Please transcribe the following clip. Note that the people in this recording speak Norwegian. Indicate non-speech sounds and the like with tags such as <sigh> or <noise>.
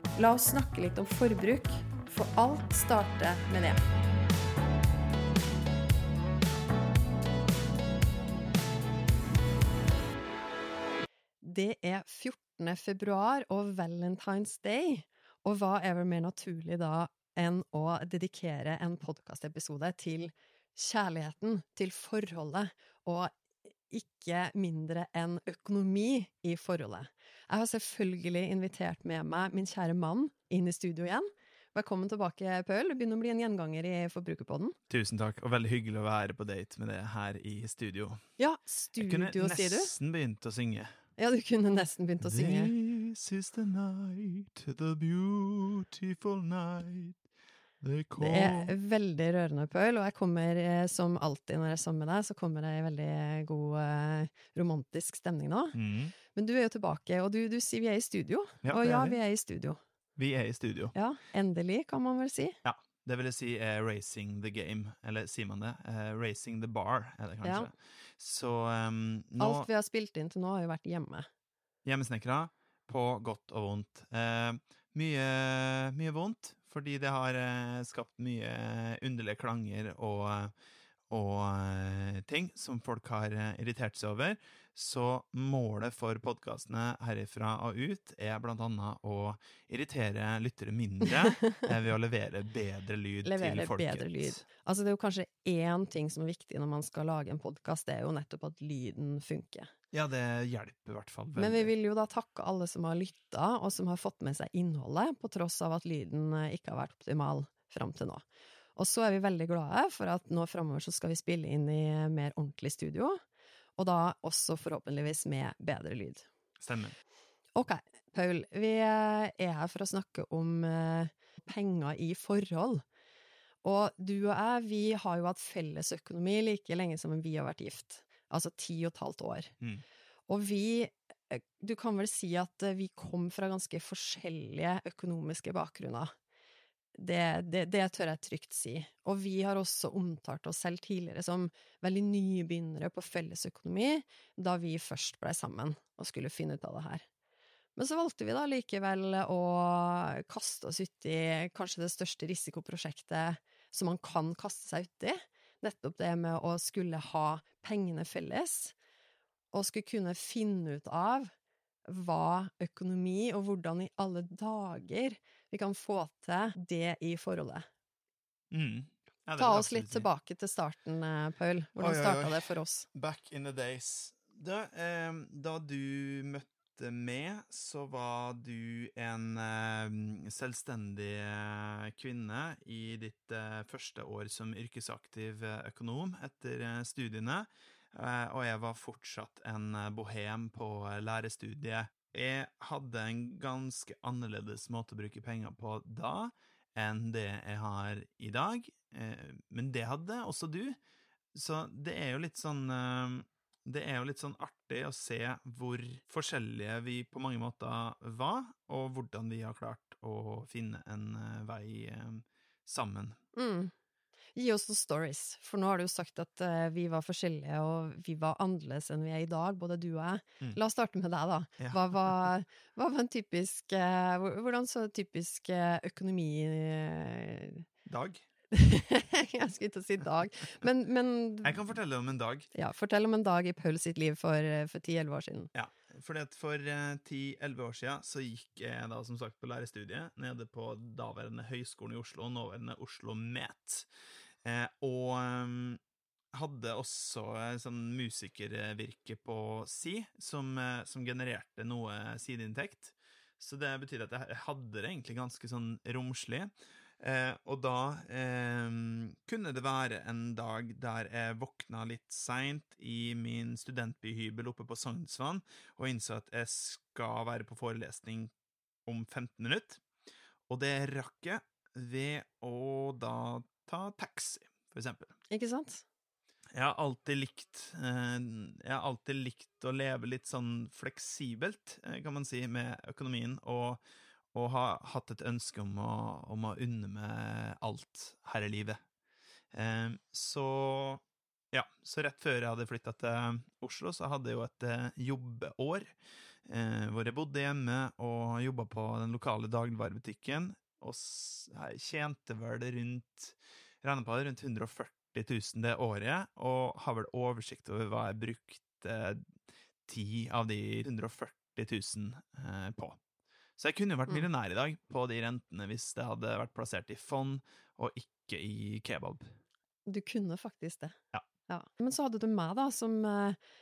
La oss snakke litt om forbruk, for alt starter med det. Det er 14. februar og Valentine's Day, og hva er vel mer naturlig da enn å dedikere en podkastepisode til kjærligheten, til forholdet, og ikke mindre enn økonomi i forholdet. Jeg har selvfølgelig invitert med meg min kjære mann inn i studio igjen. Velkommen tilbake, Paul. Du begynner å bli en gjenganger i Forbrukerpodden. Tusen takk, og veldig hyggelig å være på date med det her i studio. Ja, studio, sier du? Jeg kunne nesten begynt å synge. Ja, du kunne nesten begynt å synge. This is the night, the beautiful night det er veldig rørende, Paul, og jeg kommer eh, som alltid når jeg er sammen med deg, så kommer jeg i veldig god uh, romantisk stemning nå. Mm. Men du er jo tilbake, og du, du sier vi er i studio. Ja, og ja, vi er i studio. Vi er i studio. Ja, endelig, kan man vel si. Ja. Det vil jeg si er racing the game, eller sier man det? Uh, racing the bar, er det kanskje. Ja. Så um, nå Alt vi har spilt inn til nå, har jo vært hjemme. Hjemmesnekra, på godt og vondt. Eh, mye, mye vondt, fordi det har eh, skapt mye underlige klanger og og uh, ting som folk har uh, irritert seg over. Så målet for podkastene herifra og ut er blant annet å irritere lyttere mindre uh, <laughs> ved å levere bedre lyd levere til folket. Bedre lyd. Altså, det er jo kanskje én ting som er viktig når man skal lage en podkast, det er jo nettopp at lyden funker. Ja, det hjelper i hvert fall veldig. Men vi vil jo da takke alle som har lytta, og som har fått med seg innholdet, på tross av at lyden ikke har vært optimal fram til nå. Og så er vi veldig glade for at nå framover så skal vi spille inn i mer ordentlig studio, og da også forhåpentligvis med bedre lyd. Stemmer. Ok, Paul, vi er her for å snakke om eh, penger i forhold. Og du og jeg, vi har jo hatt felles økonomi like lenge som vi har vært gift. Altså ti og et halvt år. Mm. Og vi eh, Du kan vel si at vi kom fra ganske forskjellige økonomiske bakgrunner. Det, det, det, tør jeg trygt si. Og vi har også omtalt oss selv tidligere som veldig nybegynnere på fellesøkonomi da vi først blei sammen og skulle finne ut av det her. Men så valgte vi da likevel å kaste oss uti kanskje det største risikoprosjektet som man kan kaste seg uti. Nettopp det med å skulle ha pengene felles, og skulle kunne finne ut av hva økonomi, og hvordan i alle dager vi kan få til det i forholdet. Mm. Ja, Ta oss litt tilbake til starten, eh, Paul. Hvordan starta det for oss? Back in the days. Da, eh, da du møtte meg, så var du en eh, selvstendig eh, kvinne i ditt eh, første år som yrkesaktiv eh, økonom etter studiene. Eh, og jeg var fortsatt en eh, bohem på lærestudiet. Jeg hadde en ganske annerledes måte å bruke penger på da enn det jeg har i dag, men det hadde også du. Så det er jo litt sånn det er jo litt sånn artig å se hvor forskjellige vi på mange måter var, og hvordan vi har klart å finne en vei sammen. Mm. Gi oss noen stories, for nå har du jo sagt at uh, vi var forskjellige, og vi var annerledes enn vi er i dag, både du og jeg. Mm. La oss starte med deg, da. Ja. Hva, var, <laughs> hva, var, en typisk uh, Hvordan så typisk uh, økonomi Dag? <laughs> jeg skulle ikke si dag, men, men, <laughs> Jeg kan fortelle om en dag. Ja, Fortell om en dag i Paul sitt liv for, for 10-11 år siden. Ja, fordi at For 10-11 år siden så gikk jeg da som sagt på lærerstudiet nede på daværende Høgskolen i Oslo, nåværende Oslo Met. Eh, og um, hadde også sånn musikervirke på si, som, eh, som genererte noe sideinntekt. Så det betyr at jeg hadde det egentlig ganske sånn romslig. Eh, og da eh, kunne det være en dag der jeg våkna litt seint i min studentbyhybel oppe på Sognsvann og innså at jeg skal være på forelesning om 15 minutter. Og det rakk jeg ved å da ta taxi, for eksempel. Ikke sant? Jeg har alltid likt eh, Jeg har alltid likt å leve litt sånn fleksibelt, eh, kan man si, med økonomien, og og har hatt et ønske om å, om å unne meg alt her i livet. Eh, så ja, så rett før jeg hadde flytta til Oslo, så hadde jeg jo et jobbeår. Eh, hvor jeg bodde hjemme og jobba på den lokale dagligvarebutikken. Og tjente vel rundt regner på det, rundt 140 000 det året, og har vel oversikt over hva jeg brukte ti av de 140 000 eh, på. Så jeg kunne jo vært Mm. millionær i dag på de rentene hvis det hadde vært plassert i fond og ikke i kebab. Du kunne faktisk det. Ja. Men så hadde du meg, da, som, eh,